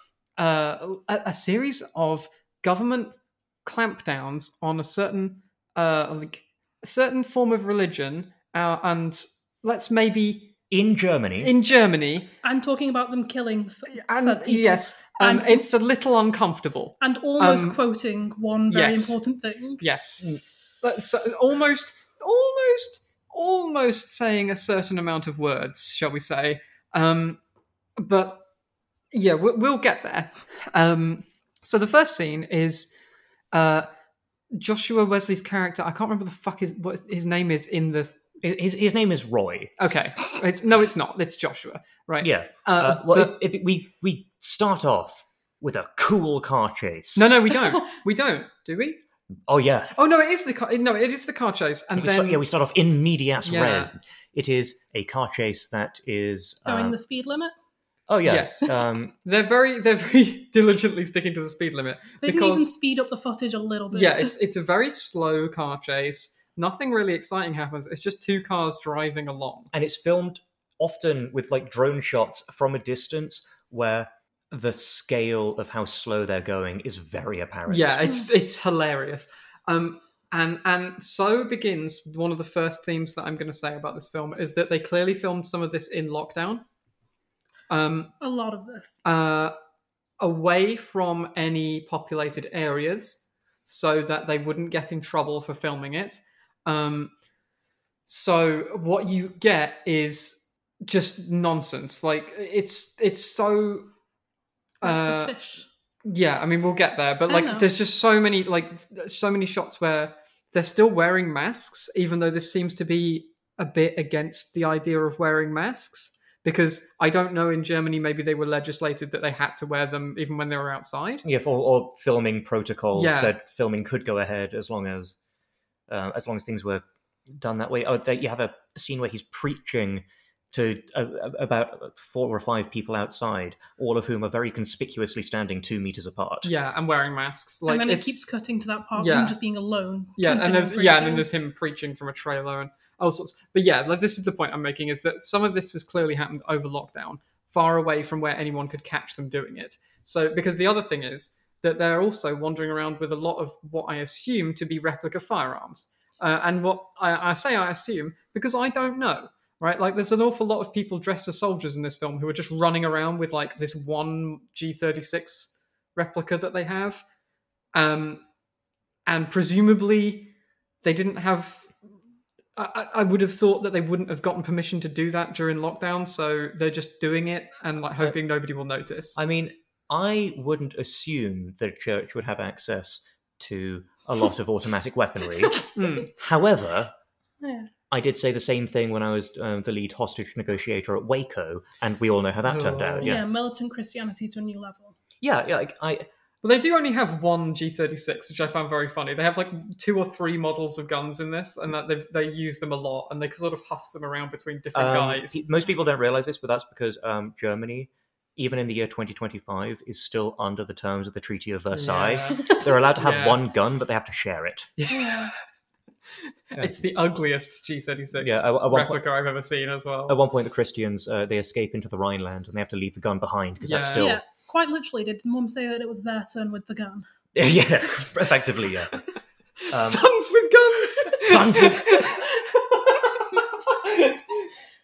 uh, a, a series of government clampdowns on a certain uh like a certain form of religion uh, and let's maybe in Germany. in Germany and talking about them killing s- and said people. yes um, And- it's a little uncomfortable and almost Um, quoting one very yes. important thing. Yes. That's uh, almost, almost, almost saying a certain amount of words, shall we say. Um, but yeah, we'll, we'll get there. Um, so the first scene is uh, Joshua Wesley's character. I can't remember the fuck his, what his name is in the His, his name is Roy. Okay. It's no, it's not. It's Joshua, right? Yeah. Uh, Uh, well, but- it, it, we we start off with a cool car chase. no, no, we don't. we don't. Do we? Oh yeah. Oh no, it is the car. No, it is the car chase, and we then start, yeah, we start off in medias Yeah. res. It is a car chase that is. Uh, Knowing um, the speed limit. oh yeah. Yes. Um, they're very they're very diligently sticking to the speed limit They didn't even because speed up the footage a little bit. yeah, it's it's a very slow car chase. Nothing really exciting happens. It's just two cars driving along. and it's filmed often with like drone shots from a distance where the scale of how slow they're going is very apparent. Yeah, it's it's hilarious. Um, and and so begins one of the first themes that I'm going to say about this film is that they clearly filmed some of this in lockdown. Um, a lot of this. uh, away from any populated areas so that they wouldn't get in trouble for filming it. Um, so what you get is just nonsense. Like it's it's so Like uh, the fish. yeah. I mean, we'll get there, but I like know. there's just so many like so many shots where they're still wearing masks, even though this seems to be a bit against the idea of wearing masks because I don't know in Germany maybe they were legislated that they had to wear them even when they were outside. Yeah, or, or filming protocols Yeah. said filming could go ahead as long as uh, as long as things were done that way. Oh, there, you have a scene where he's preaching to uh, about four or five people outside, all of whom are very conspicuously standing two meters apart. Yeah, and wearing masks. Like and then it it's keeps cutting to that part of Yeah. him just being alone. yeah, and there's continuing yeah, and then preaching. there's him preaching from a trailer and all sorts. But yeah, like this is the point I'm making is that some of this has clearly happened over lockdown, far away from where anyone could catch them doing it. So because the other thing is that they're also wandering around with a lot of what I assume to be replica firearms. Uh, and what I, I say I assume because I don't know, right? Like there's an awful lot of people dressed as soldiers in this film who are just running around with like this one G36 replica that they have. Um, and presumably they didn't have I, I I would have thought that they wouldn't have gotten permission to do that during lockdown so they're just doing it and like hoping nobody will notice I mean, I wouldn't assume that a church would have access to a lot of automatic weaponry. Mm. However, Yeah. I did say the same thing when I was um, the lead hostage negotiator at Waco, and we all know how that turned Oh. out. yeah, Yeah, militant Christianity to a new level. yeah, yeah like, I but they do only have one g36 which i found very funny they have like two or three models of guns in this and that they they use them a lot and they sort of huss them around between different um, guys pe- most people don't realize this, but that's because um, Germany, even in the year 2025, is still under the terms of the Treaty of Versailles. Yeah. They're allowed to have Yeah. one gun, but they have to share it. it's the ugliest g36 Yeah, at- at one point- replica i've ever seen as well At one point, the Christians uh, they escape into the Rhineland, and they have to leave the gun behind because that's Yeah. still Yeah, quite literally, did Mum say that it was their son with the gun? yes, effectively, yeah. Um, sons with guns. Sons with-